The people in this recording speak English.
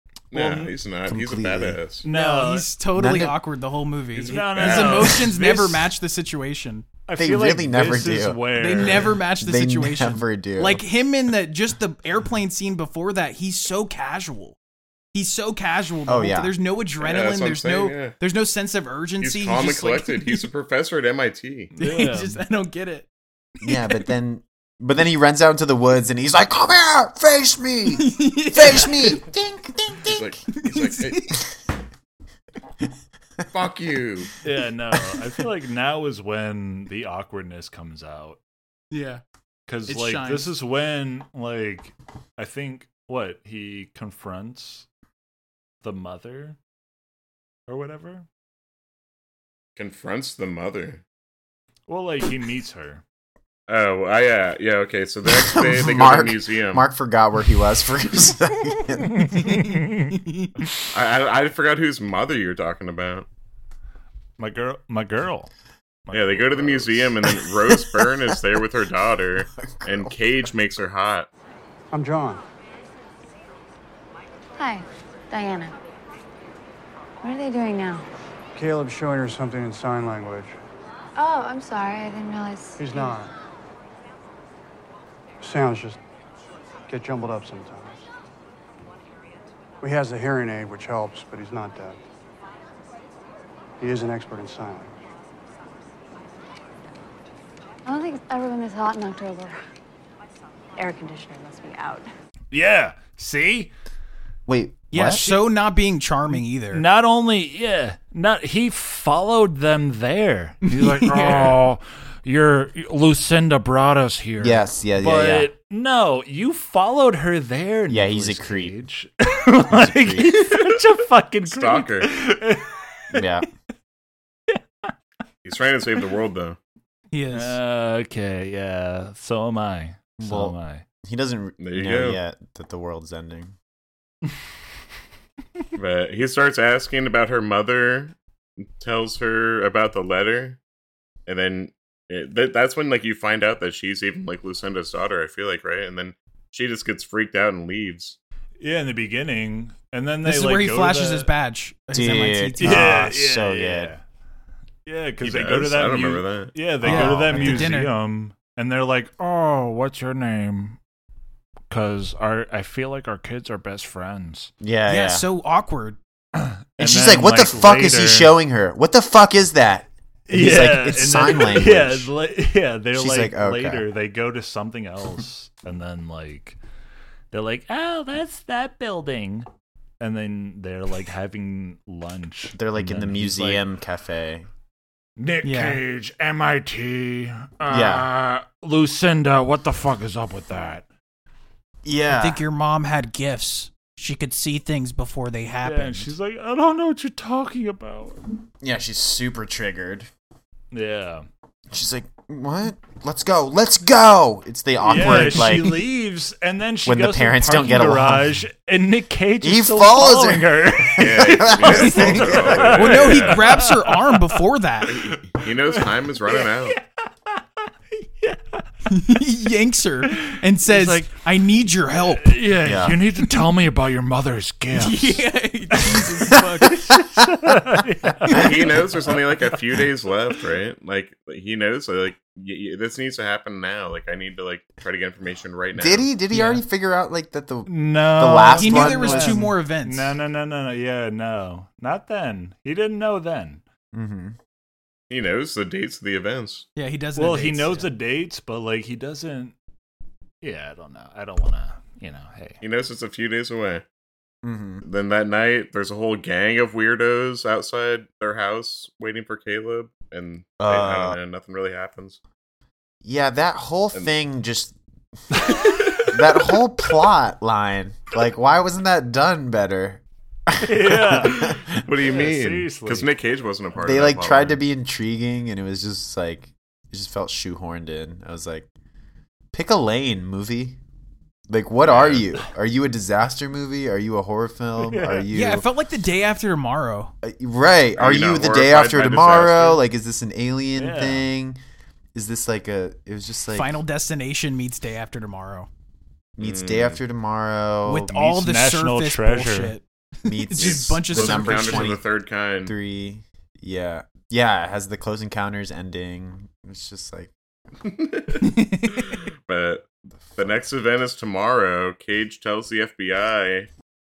Yeah, Well, he's not. completely. He's a badass. No, he's totally none of- awkward the whole movie. His no, no, no. This- emotions never match the situation. I They feel really like never this Is do. where They never match the They situation. never do. Like him in the just the airplane scene before that, he's so casual. He's so casual. the Oh, whole- yeah. There's no Yeah, adrenaline. that's what I'm there's saying, no yeah. there's no sense of urgency. He's calm and just like- collected. he's a professor at MIT. he Yeah. just I don't get it. yeah, but then, but then he runs out into the woods and he's like, "Come here, face me, face me." Dink, dink, He's dink. like, he's like "Hey, fuck you. Yeah, no. I feel like now is when the awkwardness comes out. Yeah. Because It like shines. this is when like I think what he confronts the mother or whatever. Confronts the mother. Well, like he meets her. Oh, I, uh, yeah, okay. So the next day they go to Mark- the museum. Mark forgot where he was for a second. I, I, I forgot whose mother you're talking about. My girl, my girl. My Yeah, they go to the girl Rose. museum, and then Rose Byrne is there with her daughter, and Cage makes her hot. I'm John. Hi, Diana. What are they doing now? Caleb's showing her something in sign language. Oh, I'm sorry. I didn't realize. He's not. Sounds just get jumbled up sometimes. He has a hearing aid, which helps, but he's not deaf. He is an expert in sign language. I don't think it's ever been this hot in October. Air conditioner must be out. Yeah. See, Wait. Yeah, what? so not being charming either. Not only, yeah, not he followed them there. He's like, oh, you're Lucinda brought us here. Yes, yeah, yeah, but yeah. no, you followed her there. Yeah, he's a Nicolas creep. Cage. like, he's such a fucking creep. Stalker. yeah. He's trying to save the world though. Yes. Uh, okay, yeah. So am I. So Well- am I. He doesn't There you know go. yet that the world's ending. But he starts asking about her mother, tells her about the letter, and then it, that, that's when like you find out that she's even like Lucinda's daughter. I feel like right, and then she just gets freaked out and leaves. Yeah, in the beginning, and then this is where he flashes his badge. His Dude. MIT Yeah, team. Ah, so good. Yeah, He because they go to does? that. I don't mu- remember that. Yeah, they Yeah, go to that Oh, at the dinner. museum and they're like, "Oh, what's your name?" Because our I feel like our kids are best friends. Yeah, yeah, yeah. so awkward. and, she's then, like, "What the fuck is he later- showing her? What the fuck is that?" And he's like, Yeah, "It's and sign then- language." Yeah, it's li- yeah. They're She's like, like, "Okay." later they go to something else, and then like they're like, "Oh, that's that building," and then they're like having lunch. They're like and in the then he's like, museum cafe. Nick Yeah. Cage, MIT, uh, Yeah. Lucinda. What the fuck is up with that? Yeah. I think your mom had gifts. She could see things before they happened. Yeah, and she's like, I don't know what you're talking about. yeah, she's super triggered. Yeah. She's like, "What? Let's go. Let's go." It's the awkward yeah, like she leaves, and then she when the goes parents to the don't get parking along. garage, and Nick Cage is He still follows following her. Yeah, he's- yeah. well, no, he grabs her arm before that. He knows time is running out. he yanks her and says, like- "I need your help." yeah, Yeah. you need to tell me about your mother's gifts. yeah, Jesus fuck. he knows there's only like a few days left, right? Like he knows like y- y- this needs to happen now. Like I need to like try to get information right now. Did he did he Yeah. already figure out like that the No, The last He knew one there was was- two more events. No, no, no, no, no. Yeah, no, not then. He didn't know then. mm-hmm. He knows the dates of the events. Yeah, he doesn't. Well, have he dates, knows yeah. the dates, but like he doesn't. Yeah, I don't know. I don't want to. You know, hey. He knows it's a few days away. Mm-hmm. Then that night, there's a whole gang of weirdos outside their house waiting for Caleb, and they, I Uh. don't know, nothing really happens. Yeah, that whole And- thing just that whole plot line. Like, why wasn't that done better? Yeah. What do you Yeah, mean? seriously. Because Nick Cage wasn't a part. of they that like plot tried to line. be intriguing, and it was just like it just felt shoehorned in. I was like, pick a lane, movie. Like, what are you? Are you a disaster movie? Are you a horror film? Are you Yeah, it felt like the day after tomorrow. Uh, right? Are, Are you you, not the day horrified after by tomorrow? disaster? Like, is this an alien Yeah. thing? Is this like a? It was just like Final Destination meets Day After Tomorrow Hmm. meets day after tomorrow with all meets the National surface Treasure. bullshit. meets It's just bunch of Close Those number Encounters of twenty the Third Kind. three. Yeah, yeah. It has the close encounters ending. It's just like But the next event is tomorrow. Cage tells the FBI,